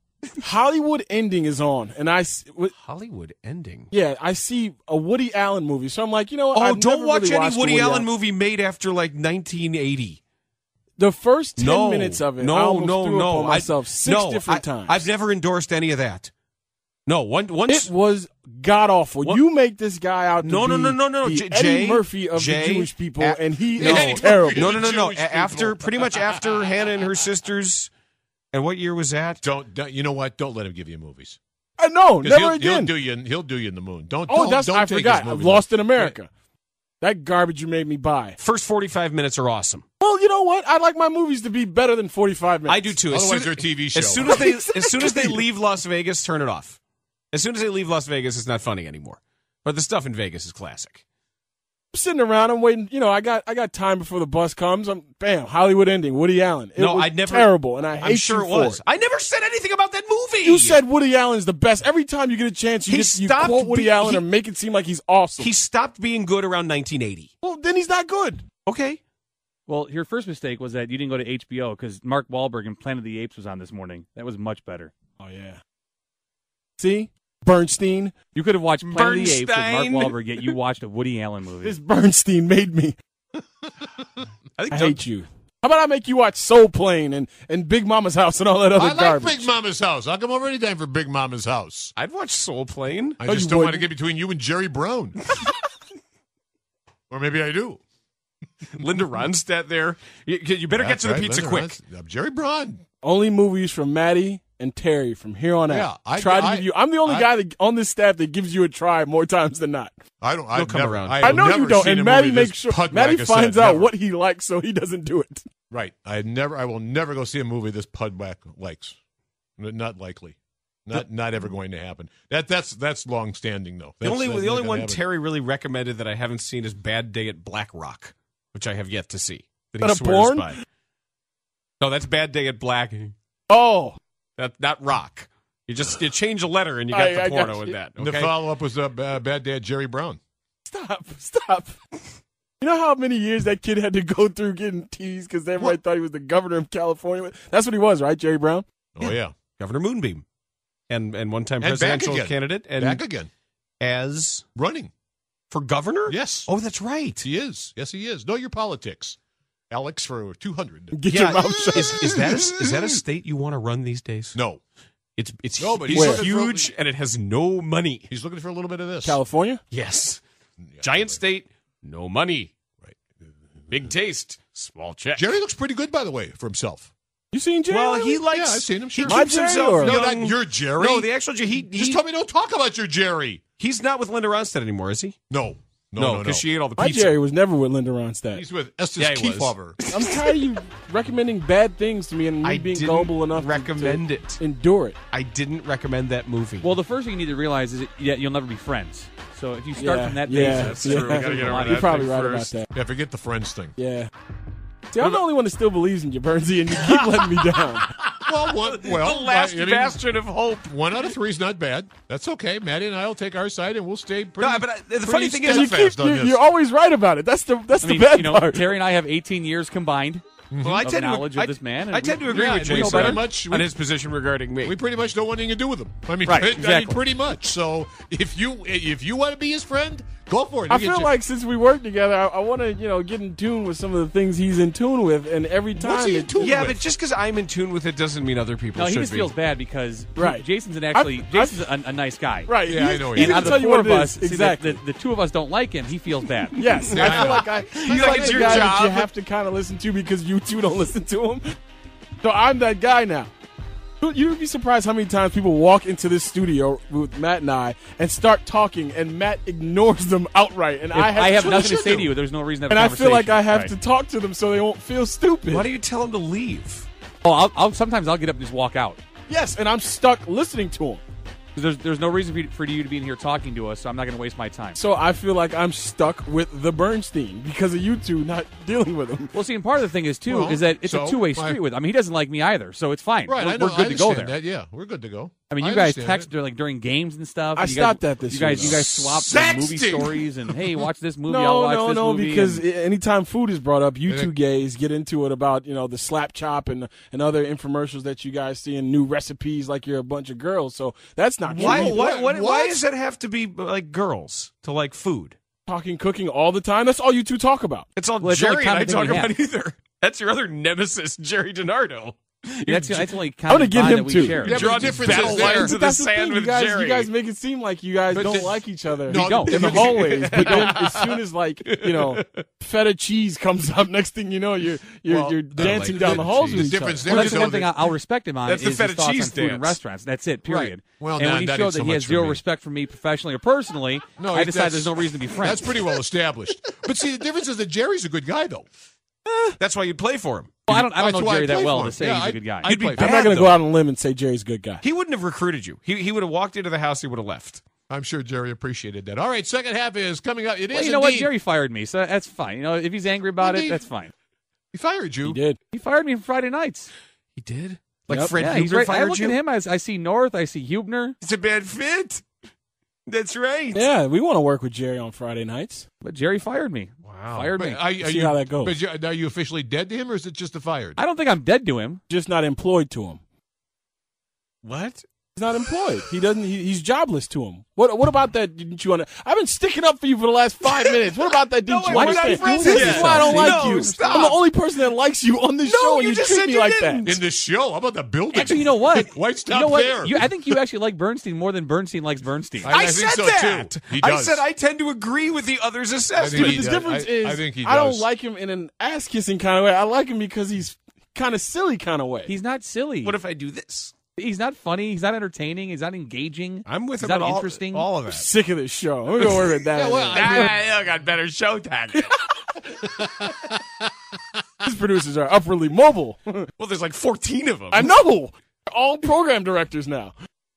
Hollywood ending is on, and I s- w- Hollywood ending. yeah, I see a Woody Allen movie, so I'm like, you know what? Oh, I've don't watch really any watched a Woody, Allen Allen. movie made after like 1980. The first ten no, minutes of it, no, I almost no, threw no. up on myself I, six no, different I, times. I've never endorsed any of that. No, one, once It was god awful. What? You make this guy out to No, no, be no, no, no. the J- Eddie Murphy of Jay- the Jewish people, a- and he No. is terrible. No, no, no, no. Jewish After people. pretty much after Hannah and her sisters, and what year was that? Don't, don't you know what? Don't let him give you movies. Uh, no, 'Cause never he'll, again. He'll do you. He'll do you in the moon. Don't. oh, don't, that's don't I take forgot. His movie Lost list. in America. That garbage you made me buy. First 45 minutes are awesome. Well, you know what? I like my movies to be better than 45 minutes. I do too. As Otherwise, soon, they're a TV show. as soon as they as soon as they leave Las Vegas, turn it off. As soon as they leave Las Vegas, it's not funny anymore. But the stuff in Vegas is classic. I'm sitting around. I'm waiting. You know, I got I got time before the bus comes. I'm bam. Hollywood ending. Woody Allen. It no, I never terrible, and I hate I'm sure you it for was. I never said anything about that movie. You said Woody Allen's the best. Every time you get a chance, you, He get, you quote Woody be- Allen he- or make it seem like he's awesome. he stopped being good around 1980. well, then he's not good. Okay. Well, your first mistake was that you didn't go to HBO because Mark Wahlberg and Planet of the Apes was on this morning. That was much better. Oh yeah. See, Bernstein. You could have watched Planet of the Apes with Bernstein. Mark Wahlberg, yet you watched a Woody Allen movie. This Bernstein made me. I think I hate you. How about I make you watch Soul Plane and, and Big Mama's House and all that other I like garbage? Big Mama's house. I'll come over anytime for Big Mama's house. I'd watch Soul Plane. I Oh, just you don't want to wouldn't? get between you and Jerry Brown. or maybe I do. Linda Ronstadt there. You, you better get to the right, pizza Linda quick. Ronstadt. Uh, Jerry Brown. Only movies from Maddie and Terry from here on Yeah, out. I- Try to I- give you. I'm the only I- guy that, on this staff that gives you a try more times than not. I don't. He'll I've come never, around. I, I know never you don't. And a Maddie makes sure. pud Maddie whack a set, finds out never. what he likes, so he doesn't do it. Right. I never. I will never go see a movie this Pudwack likes. Not likely. Not not ever going to happen. That that's that's long standing though. The only the only one happen. Terry really recommended that I haven't seen is Bad Day at Black Rock, which I have yet to see. That he a swears porn? by. No, that's Bad Day at Black. Oh, That not rock. You just you change a letter and you got I- the I got porno you. in that. And The follow up was uh, Bad Dad Jerry Brown. stop, stop. You know how many years that kid had to go through getting teased because everybody thought he was the governor of California? That's what he was, right, Jerry Brown? Oh yeah. Governor Moonbeam, and and one time And back presidential candidate, and Back again. as Running. for governor. Yes. Oh, that's right. He is. Yes, he is. Know your politics. Alex for 200. Get Yeah, your mouth shut. is, is that a, is that a state you want to run these days? No. It's it's No, but it's he's looking for- huge and it has no money. He's looking for a little bit of this. California? Yes, giant state, no money. Right. Big taste, small check. Jerry looks pretty good, by the way, for himself. You seen Jerry? well, he likes. Yeah, I've seen him, He sure. My keeps Jerry himself or- No, young. not your Jerry. No, the actual Jerry. He, Just he- tell me don't talk about your Jerry. he's not with Linda Ronstadt anymore, is he? No. No, no, no. because she ate all the My pizza. Jerry was never with Linda Ronstadt. He's with Estes Yeah, he. Kefauver. I'm tired of you recommending bad things to me and me I being didn't gullible enough to- recommend to, it. endure it. I didn't recommend that movie. well, the first thing you need to realize is that yeah, you'll never be friends. So if you start yeah, from that yeah, basis, yeah. it's gonna be a lot You're probably right first. about that. Yeah, forget the friends thing. Yeah. See, I'm the only one that still believes in you, Bernsie, and you keep letting me down. Well, one, well, the last I mean, bastion of hope. One out of three is not bad. That's okay. Maddie and I will take our side, and we'll stay pretty. No, but I- the funny thing is- You steadfast keep, on you, this. you're always right about it. That's the that's I mean, the bad you know, part. Terry and I have 18 years combined mm-hmm. Well, I of tend knowledge to, of this man. and I tend we- to agree Yeah, with and we Jason better. Much- on his position regarding me. we pretty much don't want anything to do with him. I mean, Right, I mean, pretty much. So if you if you want to be his friend, go for it. I feel you- like since we work together, I, I want to you know get in tune with some of the things he's in tune with, and every time What's he in it- tune yeah, with? but just because I'm in tune with it doesn't mean other people No, he should just be. feels bad because Right. Jason's an actually I've- Jason's a, a nice guy. right? Yeah, he- I know He he And didn't out of tell the you four what of it us, is see, the- exactly. the, the two of us don't like him. He feels bad. Yes, Yeah, I I feel know. like I. He's like like it's the your guy that you have to kind of listen to because you two don't listen to him. So I'm that guy now. You- You'd be surprised how many times people walk into this studio with Matt and I and start talking, and Matt ignores them outright, and If I have, I have to- nothing to say do. to you. There's no reason to have and a I feel like I have Right. to talk to them so they won't feel stupid. Why do you tell them to leave? Oh, I'll, I'll sometimes I'll get up and just walk out. yes, and I'm stuck listening to them. 'Cause There's there's no reason for you, for you to be in here talking to us, so I'm not going to waste my time. So I feel like I'm stuck with the Bernstein because of you two not dealing with him. Well, see, and part of the thing is too Well, is that it's so, a two way my- street with. I mean, he doesn't like me either, so it's fine. right. We're, I know. we're good I to go understand there. That. Yeah, we're good to go. I mean, I you guys understand text it. during, like during games and stuff. I you stopped guys, that this You guys, year, you guys swap movie stories and hey, watch this movie. I'll No, watch no, this no, movie. because and- anytime food is brought up, you two gays get into it about you know the slap chop and and other infomercials that you guys see and new recipes like you're a bunch of girls. So that's not Why, true. why, why, why does it have to be like girls to like food? talking cooking all the time. That's all you two talk about. It's all Well, it's the only Jerry and I talk about either. That's your other nemesis, Jerry DiNardo. that's, the- that's the only I'm gonna give him that we two. share. Yeah, Draw the difference battle is there- lines of the that's the sand thing. with You guys, Jerry. you guys make it seem like you guys But don't the- like each other No, We don't. in the the- hallways. But then as soon as like you know feta cheese comes up, next thing you know you're you're, Well, you're dancing like down feta the halls with The each difference other. Well, that's the one thing I'll I'll respect him on That's is the his feta thoughts cheese on food in dance. restaurants. That's it. Period. Right. Well, and nah, when he that showed that so he has zero respect for me professionally or personally, No, I it- decided there's no reason to be friends. That's pretty well established. But see, the difference is that Jerry's a good guy, though. Eh. That's why you play for him. Well, I don't, I don't That's know why I Jerry that play well for to say Yeah, he's a I- good guy. I'd play be I'm not him. going to though. go out on a limb and say Jerry's a good guy. He wouldn't have recruited you. He, he would have walked into the house. He would have left. I'm sure Jerry appreciated that. All right, second half is coming up. It is Well, you know what? indeed- Jerry fired me, so that's fine. You know, if he's angry about Indeed. it, that's fine. He fired you. He did. He fired me on Friday nights. He did. Like Yep. Fred yeah, Huber he's right. I fired look you. at him. I, I see North. I see Hubner. It's a bad fit. That's right. Yeah, we want to work with Jerry on Friday nights. But Jerry fired me. Wow. Fired But me. are, are See you, how that goes. But you- are you officially dead to him, or is it just a fired? I don't think I'm dead to him. Just not employed to him. What? He's not employed. He doesn't. He, he's jobless to him. What? What about that? Didn't you? Under, I've been sticking up for you for the last five minutes. What about that? Didn't No, you we're not understand? friends This yet. is why I don't No, like you. stop. I'm the only person that likes you on this No, show, and you you, just treat said me you like didn't. that. In the show? How about the building? Actually, you know what? Why stop you know what? there? You, I think you actually like Bernstein more than Bernstein likes Bernstein. I- I, think said so, that. too. He I said I tend to agree with the other's I assessment. think the does. difference I- is, I think he I don't like him in an ass kissing kind of way. I like him because he's kind of silly kind of way. He's not silly. What if I do this? He's not funny. He's not entertaining. He's not engaging. I'm with He's him not all, interesting. all of that. sick of this show. I'm gonna go work that. Yeah, well, I got better show tactics. These producers are upwardly mobile. well, there's like 14 of them. I know. All program directors now.